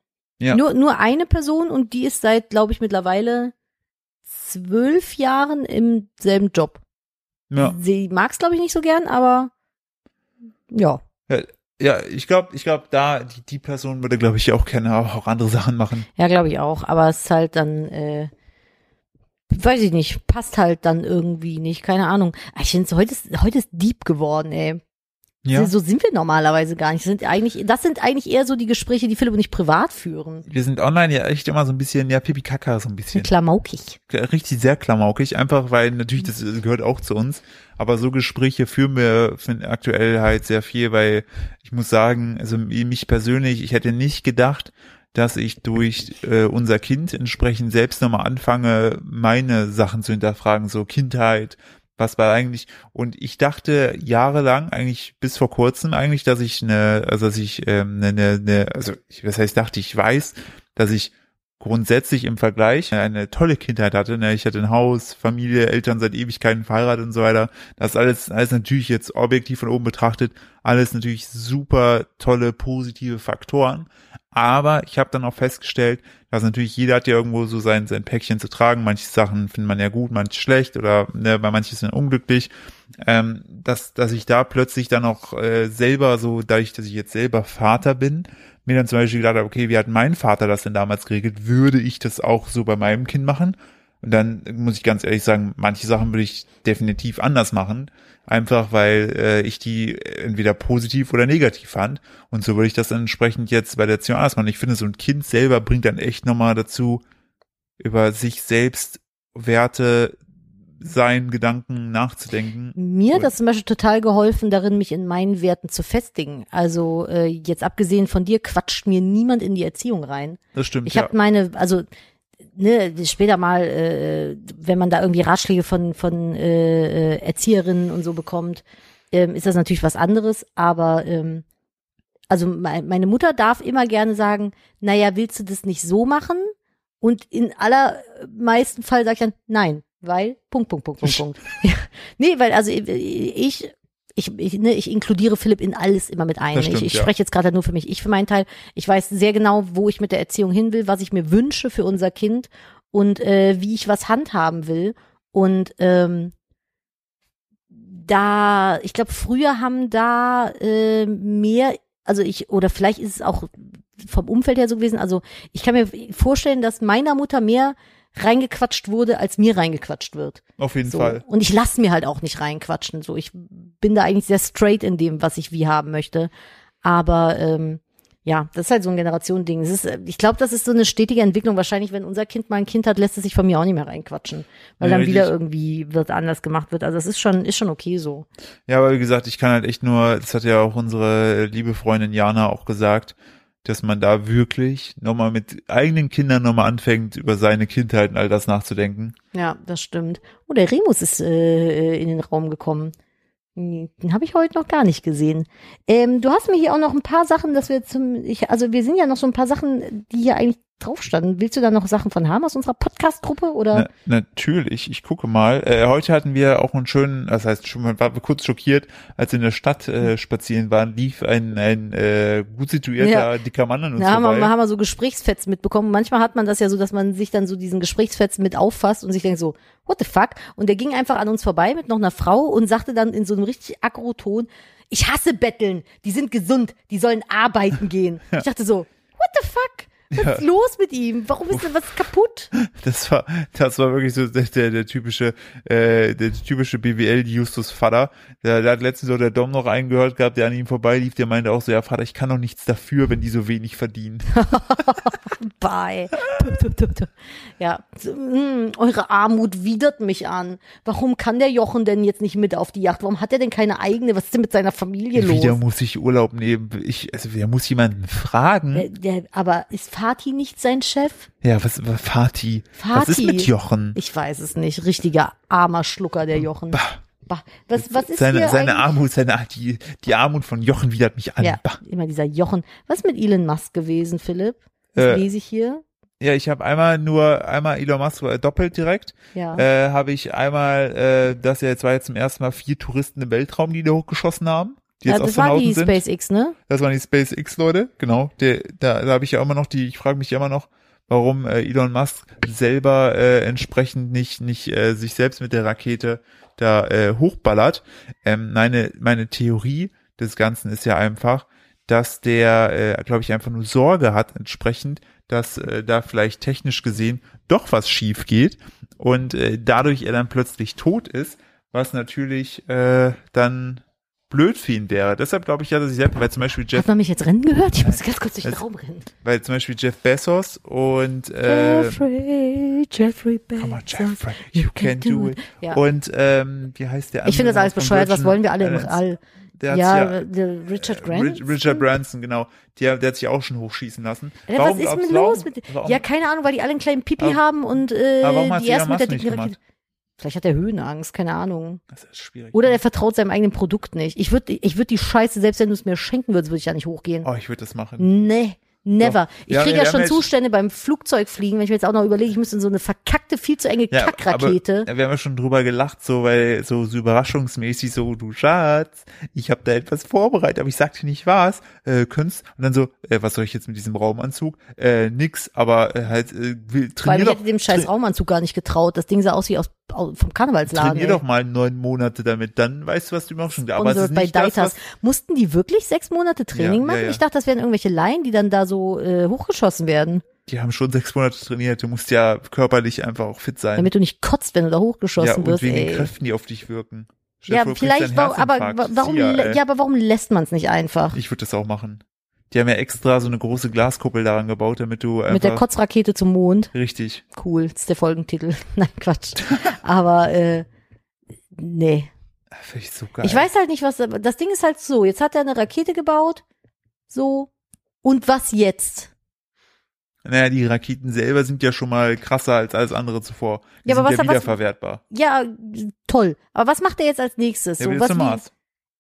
Ja. Nur, nur eine Person und die ist seit, glaube ich, mittlerweile zwölf Jahren im selben Job. Ja, Sie mag es, glaube ich, nicht so gern, aber ja. ja ich glaube, ich glaube, da, die, die Person würde, glaube ich, auch gerne aber auch andere Sachen machen. Ja, glaube ich auch. Aber es ist halt dann, äh, weiß ich nicht, passt halt dann irgendwie nicht. Keine Ahnung. Ah, Ich finde, heute ist, heute ist deep geworden, ey. Ja. So sind wir normalerweise gar nicht. Sind eigentlich, das sind eigentlich eher so die Gespräche, die Philipp und ich privat führen. Wir sind online ja echt immer so ein bisschen, ja, pipi kaka so ein bisschen. Klamaukig. äh, richtig sehr klamaukig, einfach weil natürlich das gehört auch zu uns, aber so Gespräche führen wir find, aktuell halt sehr viel, weil ich muss sagen, also mich persönlich, ich hätte nicht gedacht, dass ich durch äh, unser Kind entsprechend selbst nochmal anfange, meine Sachen zu hinterfragen, so Kindheit, was war eigentlich und ich dachte jahrelang eigentlich bis vor kurzem eigentlich, dass ich eine, also dass ich ähm, eine, eine, eine also ich, was heißt dachte ich weiß, dass ich grundsätzlich im Vergleich eine tolle Kindheit hatte. Ne? Ich hatte ein Haus, Familie, Eltern seit Ewigkeiten verheiratet und so weiter. Das alles, alles natürlich jetzt objektiv von oben betrachtet, alles natürlich super tolle positive Faktoren. Aber ich habe dann auch festgestellt, dass natürlich jeder hat ja irgendwo so sein, sein Päckchen zu tragen. Manche Sachen findet man ja gut, manche schlecht oder ne, bei manchen sind unglücklich. Ähm, dass, dass ich da plötzlich dann auch äh, selber so, dadurch, dass ich jetzt selber Vater bin, mir dann zum Beispiel gedacht habe, okay, wie hat mein Vater das denn damals geregelt? Würde ich das auch so bei meinem Kind machen? Und dann muss ich ganz ehrlich sagen, manche Sachen würde ich definitiv anders machen, einfach weil äh, ich die entweder positiv oder negativ fand. Und so würde ich das entsprechend jetzt bei der Erziehung anders machen. Ich finde, so ein Kind selber bringt dann echt nochmal dazu, über sich selbst Werte, seinen Gedanken nachzudenken. Mir hat das zum Beispiel total geholfen, darin mich in meinen Werten zu festigen. Also äh, jetzt abgesehen von dir quatscht mir niemand in die Erziehung rein. Das stimmt. Ich habe meine, also ne, später mal, äh, wenn man da irgendwie Ratschläge von, von äh, Erzieherinnen und so bekommt, ähm, ist das natürlich was anderes, aber ähm, also me meine Mutter darf immer gerne sagen, naja, willst du das nicht so machen? Und in allermeisten Fall sage ich dann, nein, weil Punkt, Punkt, Punkt, Punkt, Punkt. ja. Nee, weil also ich ich, ich, ne, ich inkludiere Philipp in alles immer mit ein. Das stimmt, ich ich ja. spreche jetzt gerade nur für mich. Ich für meinen Teil, ich weiß sehr genau, wo ich mit der Erziehung hin will, was ich mir wünsche für unser Kind und äh, wie ich was handhaben will. Und ähm, da, ich glaube, früher haben da äh, mehr, also ich, oder vielleicht ist es auch vom Umfeld her so gewesen, also ich kann mir vorstellen, dass meiner Mutter mehr reingequatscht wurde, als mir reingequatscht wird. Auf jeden So. Fall. Und ich lasse mir halt auch nicht reinquatschen. So, ich bin da eigentlich sehr straight in dem, was ich wie haben möchte. Aber ähm, ja, das ist halt so ein Generationending. Es ist, äh, ich glaube, das ist so eine stetige Entwicklung. Wahrscheinlich, wenn unser Kind mal ein Kind hat, lässt es sich von mir auch nicht mehr reinquatschen, weil Ja, dann wieder richtig. irgendwie wird anders gemacht wird. Also es ist schon, ist schon okay so. Ja, aber wie gesagt, ich kann halt echt nur, das hat ja auch unsere liebe Freundin Jana auch gesagt, dass man da wirklich nochmal mit eigenen Kindern nochmal anfängt, über seine Kindheit und all das nachzudenken. Ja, das stimmt. Oh, der Remus ist äh, in den Raum gekommen. Nee, Den habe ich heute noch gar nicht gesehen. Ähm, du hast mir hier auch noch ein paar Sachen, dass wir zum, ich, also wir sind ja noch so ein paar Sachen, die hier eigentlich drauf standen. Willst du da noch Sachen von haben aus unserer Podcast-Gruppe oder? Na, natürlich, ich gucke mal. Äh, heute hatten wir auch einen schönen, das heißt, schon mal war kurz schockiert, als wir in der Stadt äh, spazieren waren, lief ein, ein äh, gut situierter dicker Mann an uns Da haben wir, vorbei. haben wir so Gesprächsfetzen mitbekommen. Manchmal hat man das ja so, dass man sich dann so diesen Gesprächsfetzen mit auffasst und sich denkt so, what the fuck? Und der ging einfach an uns vorbei mit noch einer Frau und sagte dann in so einem richtig Aggro-Ton, ich hasse Betteln, die sind gesund, die sollen arbeiten gehen. Ich dachte so, what the fuck? Was ist los mit ihm? Warum ist denn was kaputt? Das war, das war wirklich so der, der, der typische, äh, der typische BWL Justus Vater. Da, da hat letztens so der Dom noch einen gehört gehabt, der an ihm vorbeilief, der meinte auch so, ja Vater, ich kann doch nichts dafür, wenn die so wenig verdienen. Bye. Tup, tup, tup, tup. Ja, so, mm, eure Armut widert mich an. Warum kann der Jochen denn jetzt nicht mit auf die Yacht? Warum hat er denn keine eigene? Was ist denn mit seiner Familie los? Wieder muss ich Urlaub nehmen. Ich, also, wer muss jemanden Der, fragen? Äh, der, aber ist Fatih nicht sein Chef? Ja, was, was Fatih? Was ist Fatih. mit Jochen? Ich weiß es nicht. Richtiger armer Schlucker, der Jochen. Bah. Bah. Was, was ist seine, hier seine eigentlich? Armut, seine, die, die Armut von Jochen widert mich an. Ja, Bah. immer dieser Jochen. Was ist mit Elon Musk gewesen, Philipp? Das Äh. lese ich hier. Ja, ich habe einmal nur einmal Elon Musk äh, doppelt direkt. Ja. Äh, habe ich einmal, äh, dass ja jetzt war jetzt zum ersten Mal vier Touristen im Weltraum, die da hochgeschossen haben, die ja, jetzt Äh, das war die Astronauten sind. SpaceX, ne? Das waren die SpaceX-Leute, genau. Der, da da habe ich ja immer noch die, ich frage mich ja immer noch, warum äh, Elon Musk selber äh, entsprechend nicht, nicht äh, sich selbst mit der Rakete da äh, hochballert. Ähm, meine, meine Theorie des Ganzen ist ja einfach, dass der, äh, glaube ich, einfach nur Sorge hat entsprechend, dass äh, da vielleicht technisch gesehen doch was schief geht und äh, dadurch er dann plötzlich tot ist, was natürlich äh, dann blöd für ihn wäre. Deshalb glaube ich ja, dass ich selbst, weil zum Beispiel Jeff Hat man mich jetzt rennen gehört? Ich muss ganz kurz durch den Es- Raum rennen. weil zum Beispiel Jeff Bezos und äh, Jeffrey, Jeffrey Bezos. come on, Jeffrey, you can do it. Ja. Und ähm, wie heißt der andere? ich finde das alles von bescheuert. Was Virgin wollen wir alle im Islands? All? äh, Der hat's Ja, ja, der Richard Grant. Rich- Richard Branson, genau. Der, der hat sich auch schon hochschießen lassen. Ja, warum, was ist denn warum- los mit warum, Ja, keine Ahnung, weil die alle einen kleinen Pipi Aber- haben und äh, aber warum hat's die ersten Elon mit der Musk dicken nicht Rakete. Vielleicht hat er Höhenangst, keine Ahnung. Das ist schwierig. Oder der vertraut seinem eigenen Produkt nicht. Ich würde ich würd die Scheiße, selbst wenn du es mir schenken würdest, würde ich ja nicht hochgehen. oh, ich würde Oh, das machen. Nee, Never. Doch. Ich Ja, kriege nee, ja wir schon haben jetzt- Zustände beim Flugzeugfliegen, wenn ich mir jetzt auch noch überlege, ich müsste in so eine verkackte, viel zu enge Kackrakete. Aber, wir haben ja schon drüber gelacht, so weil so, so überraschungsmäßig so, du Schatz, ich habe da etwas vorbereitet, aber ich sagte nicht was, äh, könntest und dann so, äh, was soll ich jetzt mit diesem Raumanzug? Äh, nix, aber äh, halt äh, will- Weil trainier ich doch, hätte dem scheiß tra- Raumanzug gar nicht getraut. Das Ding sah aus wie aus, au- vom Karnevalsladen. trainier ey. doch mal neun Monate damit, dann weißt du, was du immer schon aber es Sponsored ist bei nicht das, Deitas. was, Mussten die wirklich sechs Monate Training Ja, ja, machen? ja. Ich dachte, das wären irgendwelche Laien, die dann da so äh, hochgeschossen werden, die haben schon sechs Monate trainiert, du musst ja körperlich einfach auch fit sein. damit du nicht kotzt, wenn du da ja, hochgeschossen und wirst. wegen Ey. den Kräften, die auf dich wirken. Stell dir ja, vor, du kriegst vielleicht, einen wa- aber wa- Herzinfarkt. warum? Ja, lä- ey. ja, aber warum lässt man es nicht einfach? Ich würde das auch machen. Die haben ja extra so eine große Glaskuppel daran gebaut, damit du einfach Mit der Kotzrakete zum Mond. richtig. Cool, das ist der Folgentitel. Nein, Quatsch. Aber äh, nee. Finde Ah, ich so geil. Ich weiß halt nicht, was. Das Ding ist halt so. Jetzt hat er eine Rakete gebaut. So. Und was jetzt? Naja, die Raketen selber sind ja schon mal krasser als alles andere zuvor. Die Ja, aber sind was- ja was- wiederverwertbar. Ja, toll. Aber was macht er jetzt als nächstes? Er so, will was zum wie- Mars.